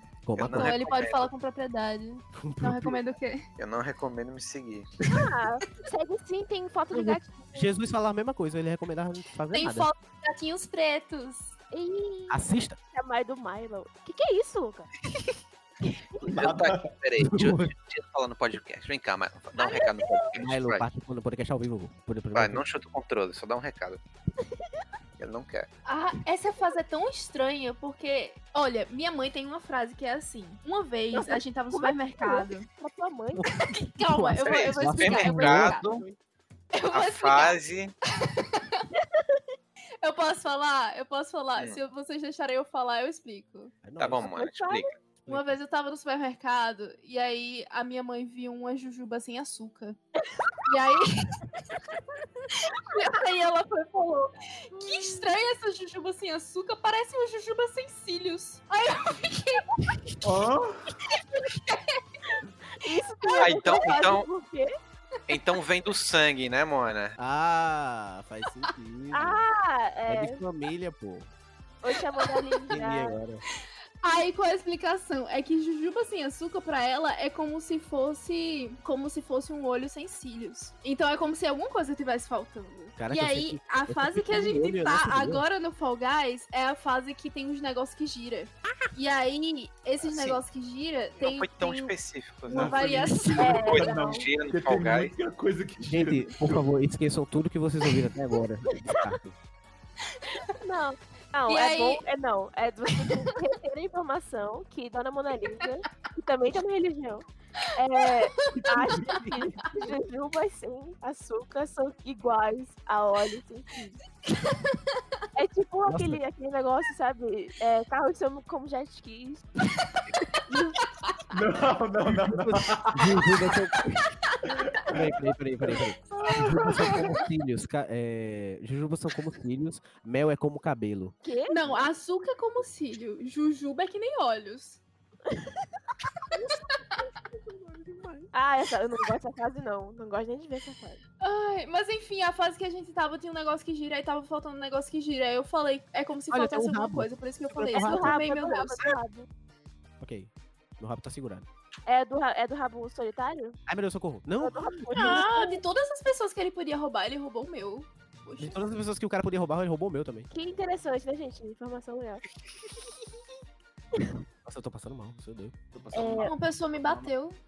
Como Eu a Não então ele pode recomendo. falar com propriedade. Não recomendo o quê? Eu não recomendo me seguir. Ah, segue sim, tem foto de Uhum. gatinho. Jesus falava a mesma coisa, ele recomendava não fazer Tem nada. foto de gatinhos pretos. Ih, Assista. a mãe do Milo. Que que é isso, Luca? Eu tá aqui, peraí, deixa eu, deixa eu falar no podcast. Vem cá, Milo, dá um recado no podcast. Milo vai. participa do podcast é ao vivo. Por- por- Vai, não chuta o controle, só dá um recado. Ele não quer. Ah, essa fase é tão estranha porque, olha, minha mãe tem uma frase que é assim. Uma vez Nossa, a gente tava no como é que supermercado. Pra tua mãe. é Calma, é? eu vou, eu vou Nossa, explicar. Eu vou explicar. supermercado, Eu vou a explicar. fase. Eu posso falar? Eu posso É. falar. Hum. Se vocês deixarem eu falar, eu explico. É Tá bom, nóis. mano, explica. Uma vez eu tava no supermercado e aí a minha mãe viu uma jujuba sem açúcar. E aí. e aí ela foi e falou: Que estranha essa jujuba sem açúcar, parece uma jujuba sem cílios. Aí Hã? Isso Ah, então, então, Por quê? então vem do sangue, né, Mona? Ah, faz sentido. Ah, é é. de família, pô. Hoje chamou da Entendi Lívia. agora. Aí qual a explicação? É que jujuba sem açúcar pra ela é como se fosse como se fosse um olho sem cílios. Então é como se alguma coisa tivesse faltando. Caraca, e eu aí sempre- a eu fase sempre que a tive olho, gente eu tá não sabia. agora no Fall Guys é a fase que tem uns negócios que gira. E aí esses Assim, negócios que gira Não tem, foi tão tem específico, uma né? vai- variação. Foi É, tão não. dia no Porque Fall tem Guys. muita coisa que gira. Gente, por favor, esqueçam tudo que vocês ouviram até agora. Descartem. Não. Não, E é aí- bom. É não. É você tem que reter a informação que Dona Mona Lisa, que também tá na religião, é, acha que jejubas sem açúcar são iguais a óleo sem fio. É tipo Nossa. aquele, aquele negócio, sabe? É, carros são como jet skis. Não, não, não, não. Jujuba são. Peraí, peraí, peraí, peraí. peraí. Jujuba são como filhos. ca- É... Jujuba são como filhos. Mel é como cabelo. Que? Não, açúcar como cílio, jujuba é que nem olhos. Ah, essa, eu não gosto dessa frase, não. Não gosto nem de ver essa frase. Ai, mas enfim, a fase que a gente tava tinha um negócio que gira, aí tava faltando um negócio que gira. Aí eu falei, é como se Olha, tem faltasse um alguma rabo. coisa, por isso que eu Segura falei, teu isso rabo. eu também, é meu do Deus. rabo, é do rabo. Ok. Meu rabo tá segurado. É do, ra- é do rabo solitário? Ai, meu Deus, socorro. Não! É do rabo Ah, de todas as pessoas que ele podia roubar, ele roubou o meu. Poxa. De todas as pessoas que o cara podia roubar, ele roubou o meu também. Que interessante, né, gente? Informação legal. Nossa, eu tô passando mal, seu Deus. Tô passando É, mal. Uma pessoa me bateu.